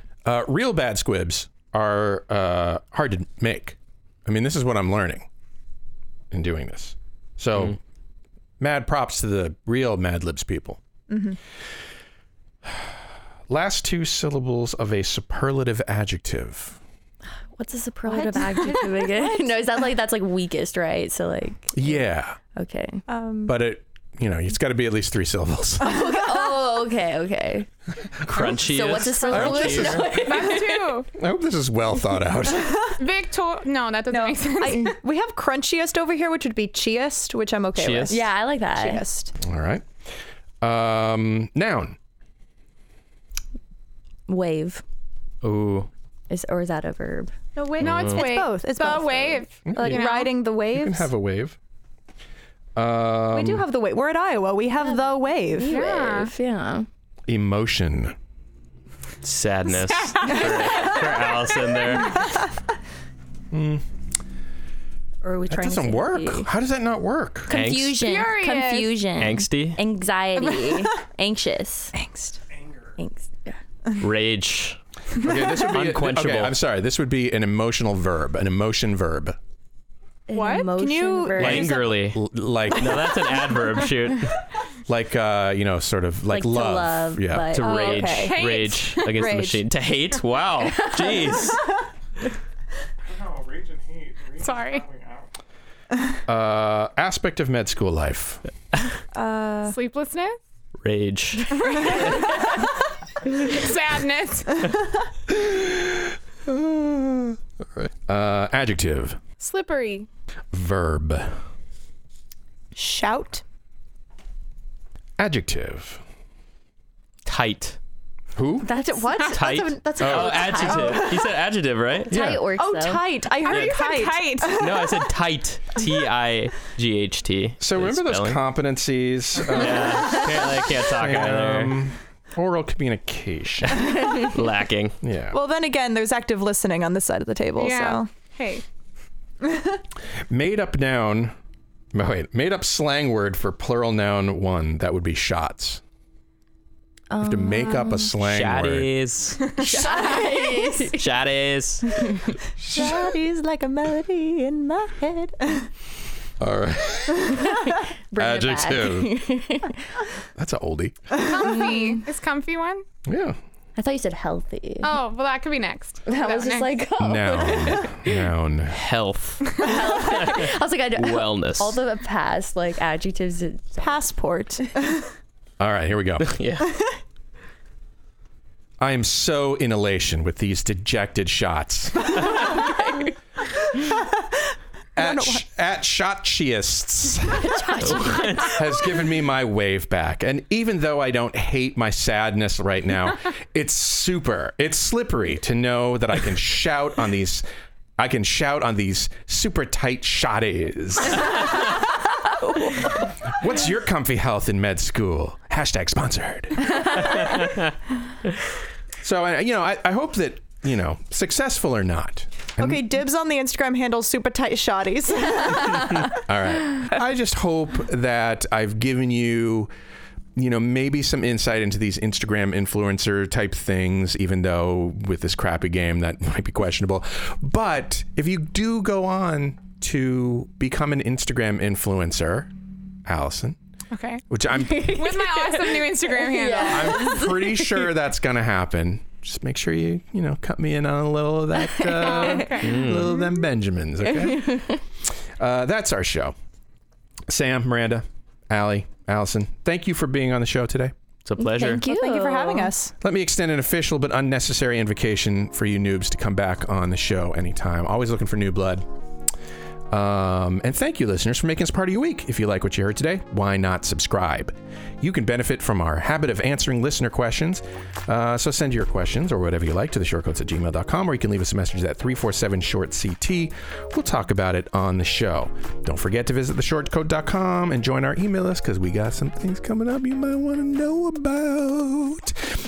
uh, real bad squibs are uh, hard to make. I mean, this is what I'm learning in doing this. So, mad props to the real Mad Libs people. Last two syllables of a superlative adjective. What's a superlative adjective again? no, is that like that's like weakest, right? So like Yeah. okay. but it you know it's got to be at least three syllables Oh, okay, okay. Crunchy. So what's a this superlative? is- No, That's two. i hope this is well thought out Victor. No, that doesn't make sense. I, we have crunchiest over here, which would be chiest, which I'm okay Chiest? with. yeah, I like that. Chiest. all right um noun Wave Ooh. is or is that a verb? No, wait, no, it's wave. both. It's the both. wave. like Mm. You know? riding the you can waves. have a wave um we do have the wave. We're at Iowa. We have the wave. Yeah. Wave, yeah. emotion Sadness. for, for Allison there. Or are we that trying doesn't to work be- how does that not work Angst. Confusion. Furious. Confusion. Angsty. Anxiety. Anxious. Angst. Angst. Yeah. Rage. okay this would be Unquenchable. okay, i'm sorry this would be an emotional verb an emotion verb What? Emotion Can you- verb. Angrily. L- like No, that's an adverb. Shoot. like uh you know sort of like, Like to love. love, yeah but- To Oh, rage. okay. Hate. Rage against the Rage. machine. To hate. Wow. Jeez. Sorry. uh aspect of med school life uh, Sleeplessness. Rage. Sadness. uh adjective Slippery. verb Shout. adjective Tight. Who? That's What? Tight. That's a, that's a Oh, adjective. He said adjective, right? Tight works Oh, though. tight. I heard You said tight. tight. No, I said tight. T I G H T. So is remember those spelling. competencies? Uh, Apparently, I can't talk either. um, oral communication. Lacking. Yeah. Well, then again, there's active listening on this side of the table. Yeah. So Hey. made up noun. no, Wait, made up slang word for plural noun one. That would be shots. You have to make Um, up a slang word. Shotties. Shotties. Shotties. Shawty's like a melody in my head. All right. Bring it back. Adjective. That's a oldie. Comfy. Is comfy one? Yeah. I thought you said healthy. Oh, well, that could be next. I was next. just like, oh. Noun. noun. Health. I was like, I don't, Wellness. all the past like adjectives. it- Passport. All right, here we go. yeah. I am so in elation with these dejected shots. At, sh- at Shotcheists has given me my wave back. And even though I don't hate my sadness right now, it's super, it's slippery to know that I can shout on these, I can shout on these super tight shotties. What's your comfy health in med school? Hashtag sponsored. So I- you know, I, I hope that you know, successful or not. And- Okay, dibs on the Instagram handle super tight shotties. All right. I just hope that I've given you, you know, maybe some insight into these Instagram influencer type things, even though with this crappy game that might be questionable. But if you do go on to become an Instagram influencer, Allison, okay. which I'm With my awesome new Instagram handle. I'm pretty sure that's gonna happen. Just make sure you, you know, cut me in on a little of that, uh, little of them Benjamins, okay? uh, that's our show. Sam, Miranda, Allie, Allison, thank you for being on the show today. It's a pleasure. Thank you. Thank you for having us. Let me extend an official but unnecessary invocation for you noobs to come back on the show anytime. Always looking for new blood. Um, and thank you, listeners, for making us part of your week. If you like what you heard today, why not subscribe? You can benefit from our habit of answering listener questions. Uh, so send your questions or whatever you like to the shortcodes at gmail.com, or you can leave us a message at 347 short CT. We'll talk about it on the show. Don't forget to visit theshortcode.com and join our email list because we got some things coming up you might want to know about.